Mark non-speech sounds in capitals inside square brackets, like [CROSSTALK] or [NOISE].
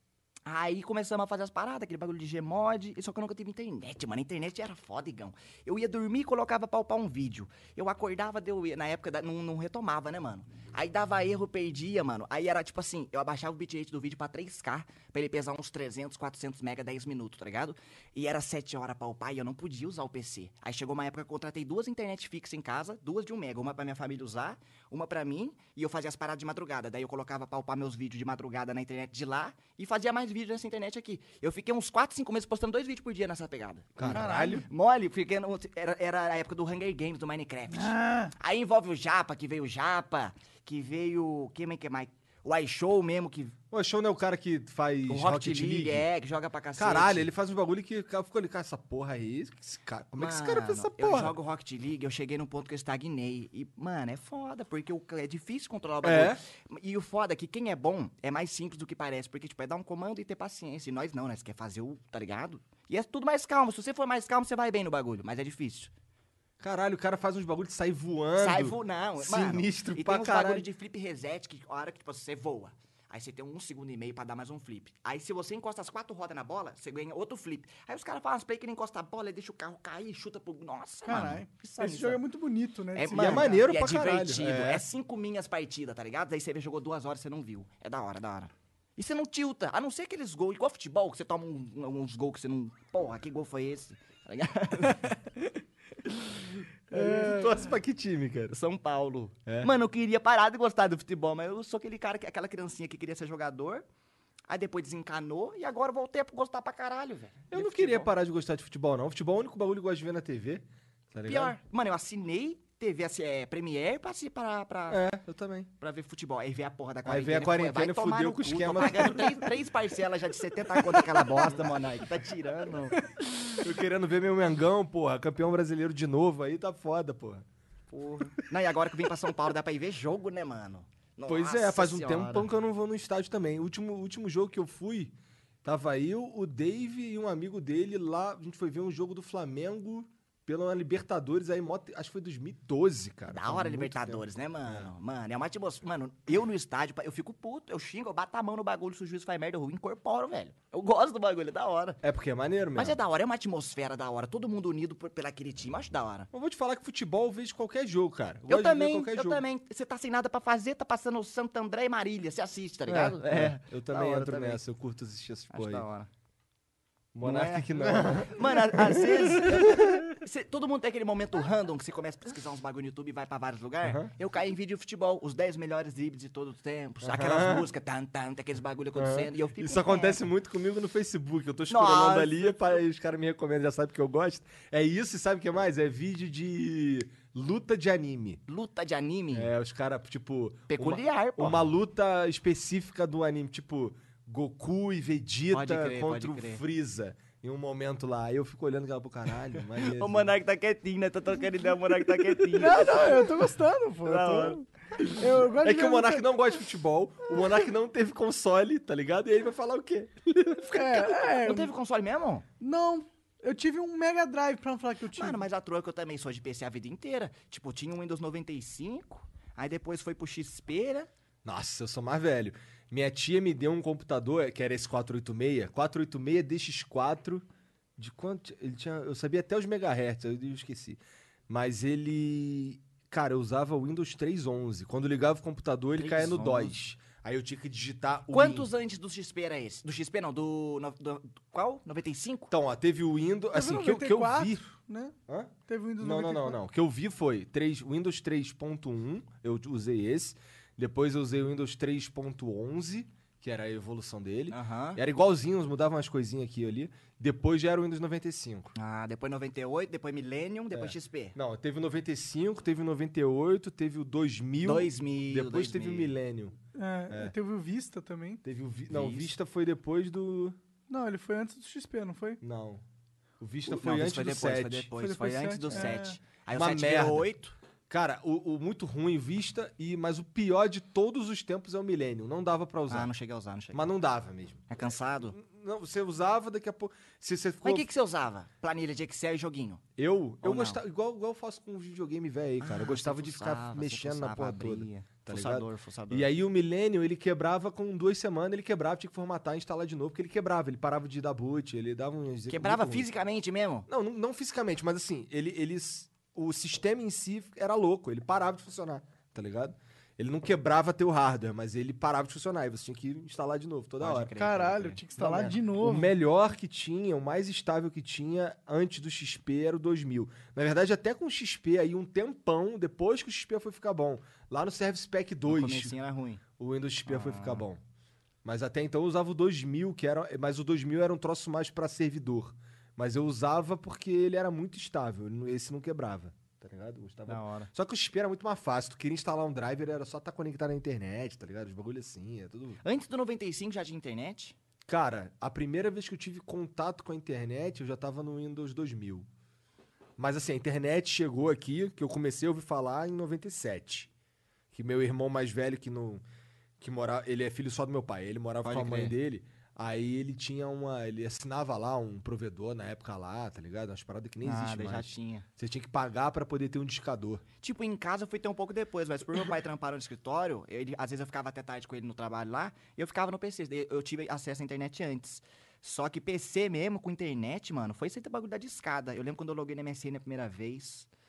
Aí começamos a fazer as paradas, aquele bagulho de Gmod. e Só que eu nunca tive internet, mano. A internet era foda, igão. Eu ia dormir e colocava pra upar um vídeo. Eu acordava, deu erro. Na época da- não, não retomava, né, mano? Aí dava erro, perdia, mano. Aí era tipo assim, eu abaixava o bitrate do vídeo pra 3K, pra ele pesar uns 300, 400 mega, 10 minutos, tá ligado? E era 7 horas pra upar e eu não podia usar o PC. Aí chegou uma época que eu contratei duas internet fixas em casa, duas de 1 mega, uma pra minha família usar, uma pra mim, e eu fazia as paradas de madrugada. Daí eu colocava pra upar meus vídeos de madrugada na internet de lá e fazia mais vídeos nessa internet aqui. Eu fiquei uns 4, 5 meses postando dois vídeos por dia nessa pegada. Caralho. Mole, fiquei no- era, era a época do Hunger Games, do Minecraft. Ah. Aí envolve o Japa, que veio o Japa, que veio. Quem é que é mais? O iShow mesmo, que. O Show não é o cara que faz O Um Rocket League, é, que joga pra cacete. Caralho, ele faz um bagulho que o cara ficou ali, cara, essa porra aí, que esse cara- como é que esse cara fez essa Mano, Eu porra? jogo Rocket League, eu cheguei num ponto que eu estagnei. E, mano, é foda, porque o- é difícil controlar o bagulho. É. E o foda é que quem é bom é mais simples do que parece, porque, tipo, é dar um comando e ter paciência. E nós não, nós quer fazer o, tá ligado? E é tudo mais calmo. Se você for mais calmo, você vai bem no bagulho, mas é difícil. Caralho, o cara faz uns bagulhos de sair voando. Sai vo... Não, Sinistro mano. E pra tem uns caralho. bagulho de flip reset, que a hora que tipo, você voa. Aí você tem um segundo e meio pra dar mais um flip. Aí se você encosta as quatro rodas na bola, você ganha outro flip. Aí os caras falam "Ah, as play que ele encosta a bola, e deixa o carro cair, chuta pro... Nossa, Caralho. mano. que Esse sanizão. jogo é muito bonito, né? É, Esse mano, jogo. maneiro e é pra caralho, divertido. é. É. cinco minhas partidas, tá ligado? Daí você vê, jogou duas horas e você não viu. É da hora, é da hora. E você não tilta, a não ser aqueles gols, igual futebol, que você toma um- uns gols que você não. Porra, que gol foi esse? Tá ligado? [LAUGHS] É. Torce pra que time, cara? São Paulo. É. Mano, eu queria parar de gostar do futebol, mas eu sou aquele cara, que- aquela criancinha que queria ser jogador, aí depois desencanou e agora voltei a gostar pra caralho, velho. Eu De não queria futebol. parar de gostar de futebol, não. Futebol é o único bagulho que eu gosto de ver na TV, tá ligado? Pior. Mano, eu assinei TV assim, é, Premiere pra, se- pra, pra, É, eu também. pra ver futebol. Aí veio a porra da Aí quarentena. veio a foi, vai quarentena, tomar fudeu no com o cu, esquema. Tô pagando três, três parcelas já de 70 conto aquela bosta, Monark. Tá tirando. Eu querendo ver meu Mengão, porra, campeão brasileiro de novo aí, tá foda, porra. Porra. Não, e agora que eu vim pra São Paulo dá pra ir ver jogo, né, mano? pois é, Nossa faz um senhora. tempão que eu não vou no estádio também. O último, o último jogo que eu fui, tava eu, o Dave e um amigo dele lá. A gente foi ver um jogo do Flamengo pela Libertadores aí, mó te- acho que foi 2012, cara. Da Faz hora, muito Libertadores, né, mano? Mano, é uma atmosfera. Mano, eu no estádio, eu fico puto, eu xingo, eu bato a mão no bagulho, se o juiz faz merda, eu incorporo, velho. Eu gosto do bagulho, é da hora. tempo. É porque é maneiro mesmo. Mas é da hora, é uma atmosfera da hora, todo mundo unido por, pela aquele time, eu acho da hora. Eu vou te falar que futebol eu vejo qualquer jogo, cara. é Eu gosto de ver também, qualquer eu jogo. também. Você tá sem nada pra fazer, tá passando o Santo André e Marília, você assiste, tá ligado? É, é, eu também hora entro também. nessa, eu curto assistir essas Acho porra da aí. hora. Monarca Não é? que não. Mano, a- [LAUGHS] às vezes. cê- todo mundo tem aquele momento random que você começa a pesquisar uns bagulho no YouTube e vai pra vários lugares. Aham. Eu caí em vídeo de futebol, os 10 melhores dribles de todos os tempos, aquelas músicas, tan, tan, tem aqueles bagulho acontecendo. E eu fico. Isso acontece muito comigo no Facebook. Eu tô Nossa. escrolando ali e pa- e os caras me recomendam, já sabem que eu gosto. É isso e sabe o que mais? É vídeo de, Luta de anime. Luta de anime? É, os caras, tipo. Peculiar, uma, pô. Uma luta específica do anime, tipo, Goku e Vegeta Pode crer, contra pode o crer. Freeza. Em um momento lá, Aí eu fico olhando aquela pro [LAUGHS] caralho. maneiro. O Monark tá quietinho, né? Tá trocando ideia, o Monark tá quietinho. Não, não, eu tô gostando, pô. Da Eu, hora. tô... eu gosto É de que ver o Monark você- não gosta de futebol, o Monark não teve console, tá ligado? E ele vai falar o quê? É, é, Não teve console mesmo? Não, eu tive um Mega Drive pra não falar que eu tive. Mano, mas a troca eu também sou de PC a vida inteira. Tipo, tinha um Windows 95, aí depois foi pro XP, né? Nossa, eu sou mais velho. Minha tia me deu um computador, que era esse 486, 486 DX4, de quanto? Ele tinha, eu sabia até os megahertz, eu esqueci. Mas ele, cara, eu usava o Windows 3.11. Quando ligava o computador, ele caía no 3.11. DOS. Aí eu tinha que digitar o Win- Quantos antes do XP era esse? Do XP não, do... no- do- qual? 95? Então, ó, teve o Windows, Teve assim, o que eu, que eu vi... 94, né? Hã? Teve o Windows Não, não, não, 94. não. O que eu vi foi 3, Windows 3.1, eu usei esse. Depois eu usei o Windows 3.11, que era a evolução dele. Aham. Era igualzinho, eles mudavam umas coisinhas aqui e ali. Depois já era o Windows 95. Ah, depois 98, depois Millennium, É. depois XP. Não, teve o 95, teve o 98, teve o 2000. 2000, depois teve o 2000. Millennium. É, Teve o Vista também. Teve o Vi- Não, o Vista. Vista foi depois do... Não, ele foi antes do XP, não foi? Não. O Vista Não, foi isso antes foi do depois, 7. foi depois, Foi foi, depois do antes do sete, é. 7. Aí Uma o 7 virou merda. 8. Cara, o, o muito ruim Vista, e mas o pior de todos os tempos é o Millennium. Não dava pra usar. Ah, não cheguei a usar, não cheguei. Mas não dava mesmo. É cansado? Não, você usava, daqui a pouco. Se você ficou. Mas o que, que você usava? Planilha de Excel e joguinho? Eu? Eu não? gostava. Igual, igual eu faço com um videogame velho aí, cara. Ah, eu gostava você de ficar fuçava, você mexendo na fuçava, porra toda. abria. tá fuçador, fuçador. E aí o Millennium, ele quebrava com duas semanas, ele quebrava, tinha que formatar e instalar de novo, porque ele quebrava, ele parava de dar boot, ele dava um. Quebrava muito ruim. fisicamente mesmo? Não, não, não fisicamente, mas assim, ele, ele. O sistema em si era louco, ele parava de funcionar, tá ligado? Ele não quebrava teu hardware, mas ele parava de funcionar e você tinha que instalar de novo toda Pode hora. crer, pode Caralho, crer. eu tinha que instalar Não, de O novo. melhor que tinha, o mais estável que tinha antes do XP era o 2000. Na verdade, até com o XP aí um tempão, depois que o XP foi ficar bom. Lá no Service Pack No 2, comecinho era ruim. o Windows XP foi Ah. ficar bom. Mas até então eu usava o 2000, que era, mas o 2000 era um troço mais pra servidor. Mas eu usava porque ele era muito estável, ele não- esse não quebrava, tá ligado? Eu gostava- Da hora. Só que o XP era muito mais fácil, tu queria instalar um driver, era só estar conectado na internet, tá ligado? Os bagulho assim, é tudo Antes do 95 já tinha internet? Cara, a primeira vez que eu tive contato com a internet, eu já tava no Windows 2000. Mas assim, a internet chegou aqui, que eu comecei a ouvir falar em 97. Que meu irmão mais velho, que não. Que mora, ele é filho só do meu pai, ele morava Pode com a mãe crer. dele. Aí ele tinha uma. Ele assinava lá um provedor na época lá, tá ligado? Umas paradas que nem Nada, existe Ah, já mais. tinha. Você tinha que pagar pra poder ter um discador. Tipo, em casa eu fui ter um pouco depois, mas por meu pai trampar no escritório, ele, às vezes eu ficava até tarde com ele no trabalho lá, e eu ficava no PC. Daí Eu tive acesso à internet antes. Só que PC mesmo, com internet, mano, foi esse bagulho da discada. Eu lembro quando eu loguei na MSN a primeira vez.